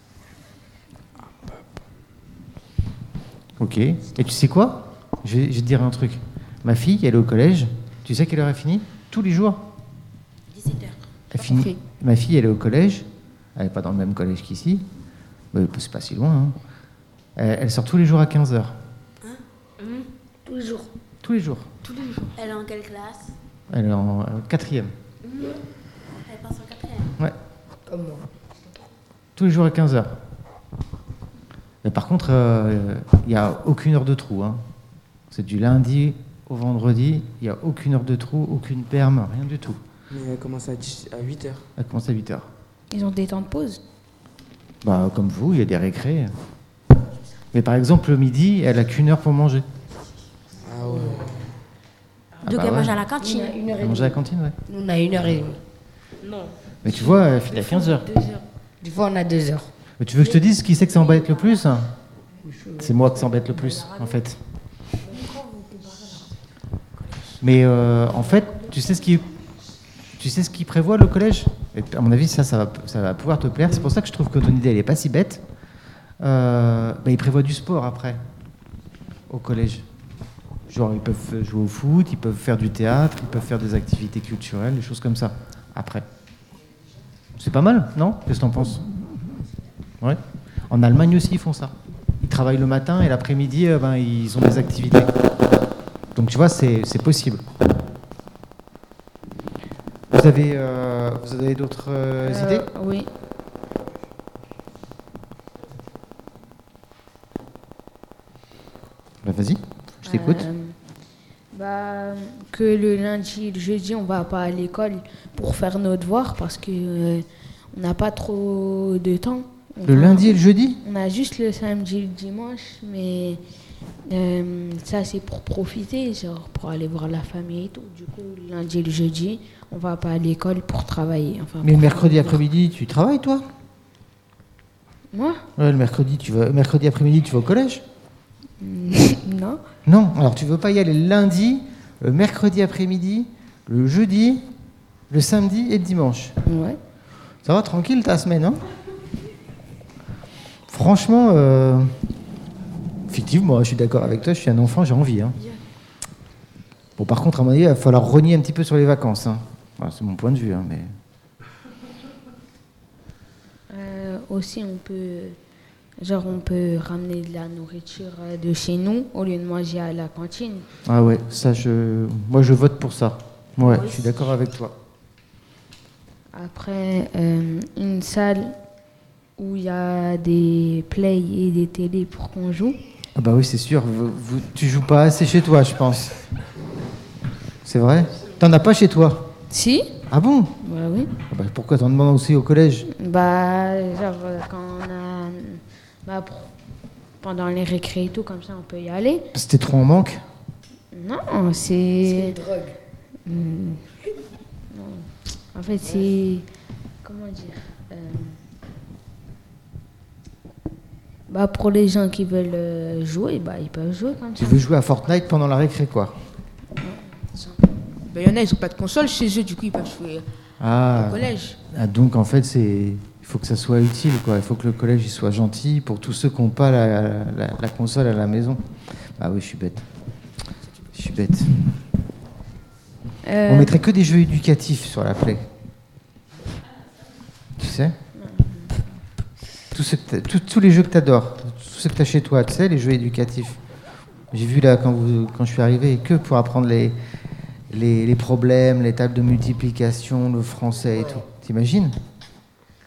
Ok. Et tu sais quoi je vais, je vais te dire un truc. Ma fille, elle est au collège. Tu sais quelle heure elle finit Tous les jours 17h. elle finit- compris. Ma fille, elle est au collège. Elle n'est pas dans le même collège qu'ici. Mais C'est pas si loin. hein. Elle, elle sort tous les jours à 15h. Mmh. Tous les jours. Tous les jours. Elle est en quelle classe Elle est en en quatrième. Elle passe en quatrième. Ouais. Tous les jours à 15h. Mais par contre, euh, il n'y a aucune heure de trou. hein. C'est du lundi au vendredi. Il n'y a aucune heure de trou, aucune perme, rien du tout. Mais elle commence à, 10 à 8h. Elle commence à 8h. Ils ont des temps de pause. Bah, comme vous, il y a des récrés. Mais par exemple, le midi, elle a qu'une heure pour manger. Ah ouais. Donc bah elle ouais. mange à la Une, cantine. une heure et Elle mange à la demie. cantine, ouais. Nous, on a une heure et demie. Non. Mais tu vois, elle finit à 15h. Deux heures. Des fois, on a deux heures. Mais tu veux que je te dise qui c'est que ça embête le plus C'est moi qui s'embête le plus, en fait. Mais euh, en fait, tu sais ce qui, tu sais ce qui prévoit le collège Et À mon avis, ça, ça va, ça va pouvoir te plaire. C'est pour ça que je trouve que ton idée, elle est pas si bête. Euh, bah, ils prévoient du sport après, au collège. Genre, ils peuvent jouer au foot, ils peuvent faire du théâtre, ils peuvent faire des activités culturelles, des choses comme ça, après. C'est pas mal, non Qu'est-ce que t'en penses Ouais. En Allemagne aussi, ils font ça. Ils travaillent le matin et l'après-midi, euh, ben, ils ont des activités. Donc tu vois, c'est c'est possible. Vous avez, euh, vous avez d'autres euh, Euh, idées Oui. Ben, Vas-y, je t'écoute. Euh, bah, que le lundi et le jeudi, on va pas à l'école pour faire nos devoirs parce que euh, on n'a pas trop de temps. On le a- lundi et le jeudi On a juste le samedi et le dimanche, mais euh, ça c'est pour profiter, genre pour aller voir la famille et tout. Du coup, le lundi et le jeudi, on va pas à l'école pour travailler. Enfin, Mais le pour- mercredi après-midi, tu travailles toi Moi Ouais, le mercredi, tu vas... mercredi après-midi, tu vas au collège Mm, Non. Non, alors tu veux pas y aller le lundi, le mercredi après-midi, le jeudi, le samedi et le dimanche. Ouais. Ça va tranquille ta semaine, hein Franchement, euh, effectivement, je suis d'accord avec toi, je suis un enfant, j'ai envie. hein. Bon, par contre, à mon avis, il va falloir renier un petit peu sur les vacances. hein. Enfin, c'est mon point de vue, hein, mais. Euh, aussi, on peut, genre, on peut ramener de la nourriture euh, de chez nous au lieu de manger à la cantine. Ah ouais, ça, je... moi je vote pour ça. Ouais, je suis d'accord avec toi. Après, euh, une salle où il y a des plays et des télés pour qu'on joue. Ah bah oui, c'est sûr, vous- vous- tu joues pas assez chez toi, je pense. C'est vrai T'en as pas chez toi Si Ah bon Bah oui. Ah bah, Pourquoi t'en demandes aussi au collège Bah, genre, euh, quand on a. bah, pour- pendant les récré et tout, comme ça, on peut y aller. C'était trop en manque Non, c'est. drogue. Hmm. Non. En fait, c'est. Comment dire euh, bah, Pour les gens qui veulent euh, jouer, bah, ils peuvent jouer comme Tu ça. veux jouer à Fortnite pendant la récré, quoi Ben, il y en a, ils n'ont pas de console chez eux, du coup, ils peuvent jouer Ah, au collège. ah, donc en fait, c'est il faut que ça soit utile, quoi. Il faut que le collège il soit gentil pour tous ceux qui n'ont pas la, la- la console à la maison. Ah oui, je suis bête. Je suis bête. Euh, On mettrait que des jeux éducatifs sur la Play. Tu sais tous, ceux que t'as- tous- tous les jeux que tu adores, tous ceux que tu as chez toi, tu sais, les jeux éducatifs. J'ai vu là, quand, vous- quand je suis arrivé, que pour apprendre les, les, les problèmes, les tables de multiplication, le français et tout. T'imagines